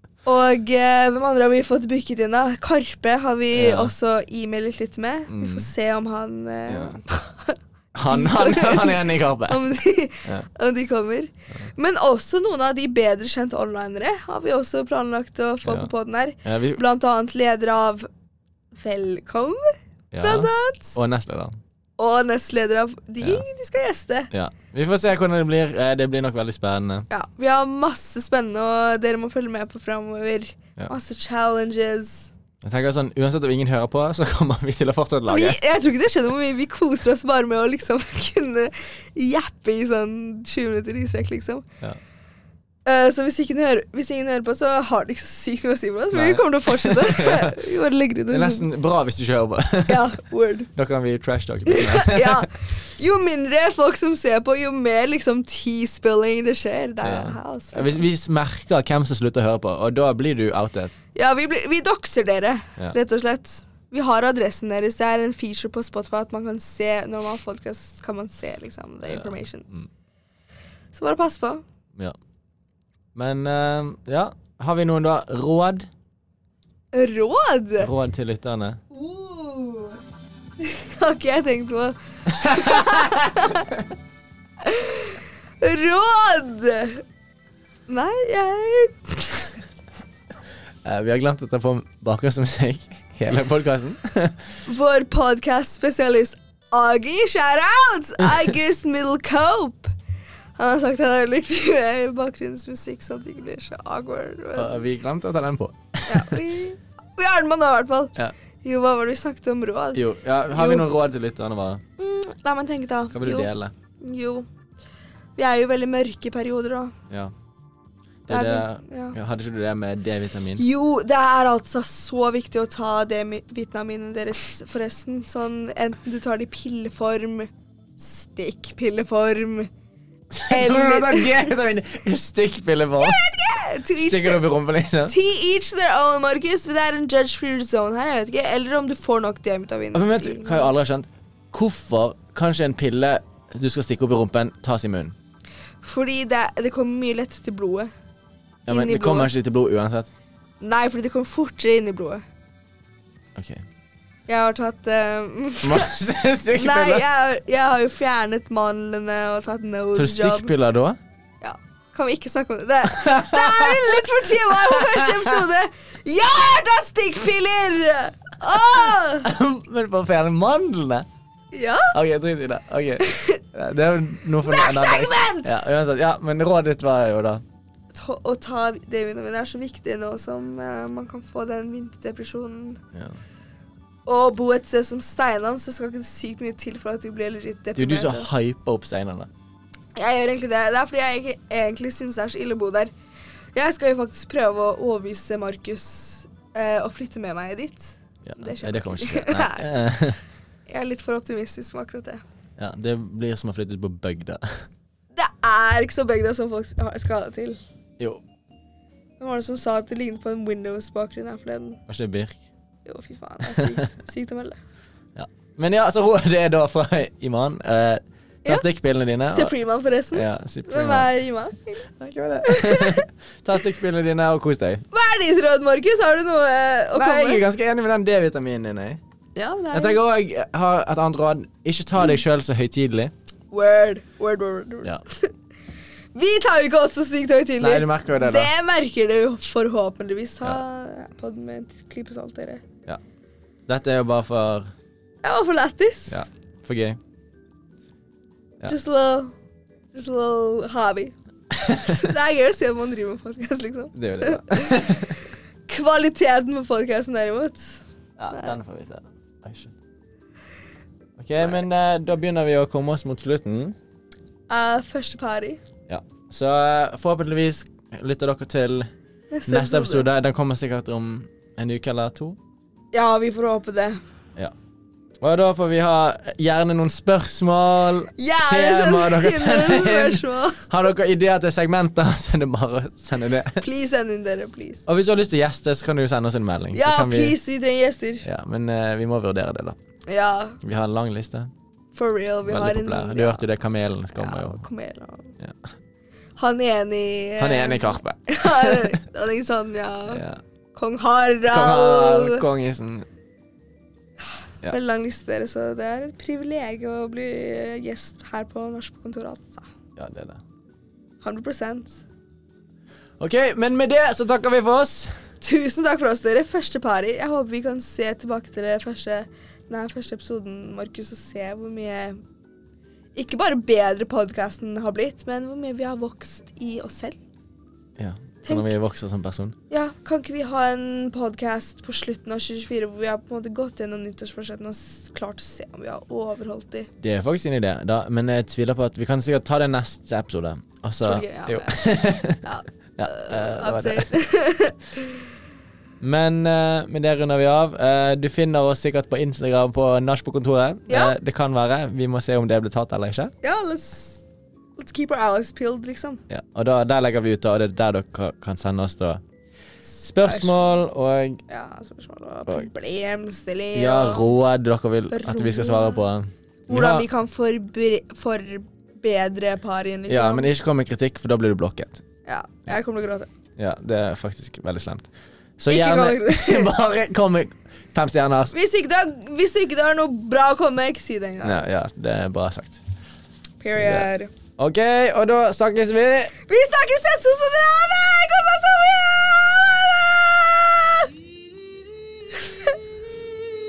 Og eh, hvem andre har vi fått booket inn, da? Karpe har vi Ja. også e-mailet litt med. Vi Mm. får se om han eh, Ja. Han, han, han er enig i Karpe. om, de, Ja. om de kommer. Men også noen av de bedre kjente onlinere har vi også planlagt å få Ja. på podden her. Ja, vi, Blant annet leder av Velkommen, ja. blant annet. Og nestlederen. Og nestleder av De, Ja. de skal gjeste. Ja. Vi får se hvordan det blir. Eh, Det blir nok veldig spennende. Ja, vi har masse spennende, og dere må følge med på framover. Ja. Masse challenges. Jeg tenker sånn, Uansett om ingen hører på, så kommer vi til å fortsette Vi, laget. jeg tror ikke det skjedde hvor mye. Vi koser oss bare med å liksom kunne jappe i sånn 20 minutter i strekk, liksom. Ja. Eh, så hvis, ikke hører, hvis ingen hører på, så har det ikke så sykt mye å si for oss. Men Nei. vi kommer til å fortsette. vi bare legger ut Det er nesten bra hvis du ikke hører på. Ja, word. Da kan vi trash talke. på det. ja. Jo mindre folk som ser på, jo mer liksom tea-spilling det skjer. Det er Ja. house. Vi, vi merker hvem som slutter å høre på, og da blir du outet. Ja, vi, blir- vi doxer dere, Ja. rett og slett. Vi har adressen deres. Det er en feature på Spotify at man kan se når man har podcast, kan man se liksom, the Ja. information. Mm. Så bare pass på. Ja. Men eh, ja. Har vi noen da råd? Råd! Råd til lytterne? Uh. har ikke jeg tenkt på. Råd! Nei, jeg Eh, vi har glemt å ta på bakgrunnsmusikk hele podkasten. Vår podcast-spesialist Agi, shout-out! August Middlecope. Han har sagt at han har likt bakgrunnsmusikk, sånn at det ikke blir så awkward. Men, vi glemte å ta den på. ja, vi, vi har den med nå, i hvert fall. Ja. Jo, hva var det vi snakket om råd? Jo, ja, Har vi Jo. noen råd til lytterne våre? Mm, la meg tenke, da. Hva vil du jo, dele? jo. Vi er jo veldig mørke i perioder, da. Ja. Det er Er det, vi- ja. ja, hadde ikke du det med D-vitamin? Jo, det er altså så viktig å ta det mi- vitaminene deres, forresten. Sånn, enten du tar det i pilleform, stikkpilleform Tror du eller det er D-vitamin? Stikkpille for? To each Stikker det their, opp i rumpa, liksom? to each their own, Markus. For det er en judge free zone her, jeg vet ikke. Eller om du får nok D-vitamin. Men vet du hva jeg aldri har skjønt? Hvorfor kan ikke en pille du skal stikke opp i rumpen, tas i munnen? Fordi det, det kommer mye lettere til blodet. Ja, men Inn i Det kommer blodet. ikke til blod uansett. Nei, fordi det kommer fortere inn i blodet. Ok. Jeg har tatt eh, Masse Nei, stikkpiller. jeg, jeg har jo fjernet mandlene og tatt Tar nose du job. stikkpiller da? Ja. Kan vi ikke snakke om det? Det, det er litt for tema på første episode. Ja, jeg har tatt stikkpiller! Åh! men for å fjerne mandlene? Ja. Ok, drit i det. Ok. Det er jo noe for en Next annen dag. segment! Ja, uansett. Ja, men rådet ditt var jo da Ta, å ta D-vitamin er så viktig nå som eh, man kan få den vinterdepresjonen. ja. Og bo et sted som Steinan, så skal ikke sykt mye til for at du blir litt Det er jo du deprimert. som hyper opp steinene. Jeg gjør egentlig det. Det er fordi jeg ikke egentlig syns det er så ille å bo der. Jeg skal jo faktisk prøve å overbevise Markus eh, å flytte med meg dit. Ja, Det skjer nei, det kommer ikke ikke. til. Nei. Eh, Jeg er litt for optimistisk med akkurat det. Ja, det blir som å flytte ut på bygda. Det er ikke så bygda som folk har- skal ha det til. Jo, Hvem var det som sa at det lignet på en Windows-bakgrunn her forleden? var ikke det Birk? Jo, fy faen. Det er sykt, sykt å melde. Men ja, så rådet er da fra Iman. Eh, ta Ja. stikkpillene dine. og- Supreman, forresten. Ja, Supreme. Hvem er Iman? Nei, Hvem er det? ta stikkpillene dine og kos deg. Hva er ditt råd, Markus? Har du noe eh, å Nei, jeg er komme med? ganske enig med den D-vitaminen din. Jeg. Ja, det jeg er tenker òg har et annet råd. Ikke ta deg sjøl så høytidelig. Word. Word, word, word. Ja. Vi tar jo ikke oss så sykt høytidelig. Nei, du merker jo det, da. Det merker du jo forhåpentligvis. Ta ja. podden med en klype salt, dere. Dette er jo bare for Jeg var for lættis. Ja. for gøy. ja. Just a little Just a little hobby. det er gøy å se at man driver med podkast, liksom. Det er jo det, da. Kvaliteten på podkasten, derimot. Ja, den får vi se. Oi, shit. OK, men eh, da begynner vi å komme oss mot slutten. Er første party. Ja. Så eh, forhåpentligvis lytter dere til neste episode. Den kommer sikkert om en uke eller to. Ja, vi får håpe det. Og da får vi ha gjerne noen spørsmål. Gjerne Tema send dere inn sender noen inn. spørsmål. Har dere ideer til segmenter, så er det bare å sende det. Please send inn dere, please. Og hvis du har lyst til gjester, så kan du jo sende oss en melding. så Ja, kan vi, please, vi trenger gjester. ja, men eh, vi må vurdere det, da. Ja, Vi har en lang liste. for real. Vi har Veldig en populær. Du ja. hørte jo det, Kamelen kommer jo. Ja, kom igjen, da. Ja. Han er enig i Han er enig i Karpe. Dronning Sonja. Ja. sånn, Kong Harald. Kong Harald, Kongisen. ja. Veldig lang liste, dere, så det er et privilegium å bli gjest her på Nachspiel-kontoret. Altså. Ja, det er det. 100 OK, men med det så takker vi for oss. Tusen takk for oss, dere. Første pari. Jeg håper vi kan se tilbake til det første, denne første episoden, Markus, og se hvor mye Ikke bare bedre podkasten har blitt, men hvor mye vi har vokst i oss selv. Ja, Tenk. Når vi vokser som person. Ja, kan ikke vi ha en podkast på slutten av 2024 hvor vi har på en måte gått gjennom nyttårsforsettene og s- klart å se om vi har overholdt de? Det er faktisk en idé, da, men jeg tviler på at vi kan sikkert ta det neste episode. Altså, Tror du ikke? Ja, øh, jo. Ja, Ja, eh, det var det. update. Men eh, med det runder vi av. Eh, du finner oss sikkert på Instagram på Nach på kontoret. Ja. Eh, det kan være. Vi må se om det ble tatt eller ikke. ja let's, let's keep our allies peeled, liksom. Ja. Og da, der legger vi ut, da, og det er der dere kan sende oss da spørsmål og Ja, spørsmål og Og- problemstilling. ja, og råd dere vil at vi skal svare på. Vi hvordan har- vi kan forbre forbedre parien, liksom. ja, men ikke kom med kritikk, for da blir du blokket. Ja, jeg kommer til å gråte. Ja, Det er faktisk veldig slemt. Så Ikke gjerne Bare kom med fem stjerner. Hvis ikke, det er, hvis ikke det er noe bra å komme med, ikke si det engang. Ja, ja, det er bra sagt. Period. OK, og da snakkes vi. Vi snakkes neste onsdag! Ha det! God dag!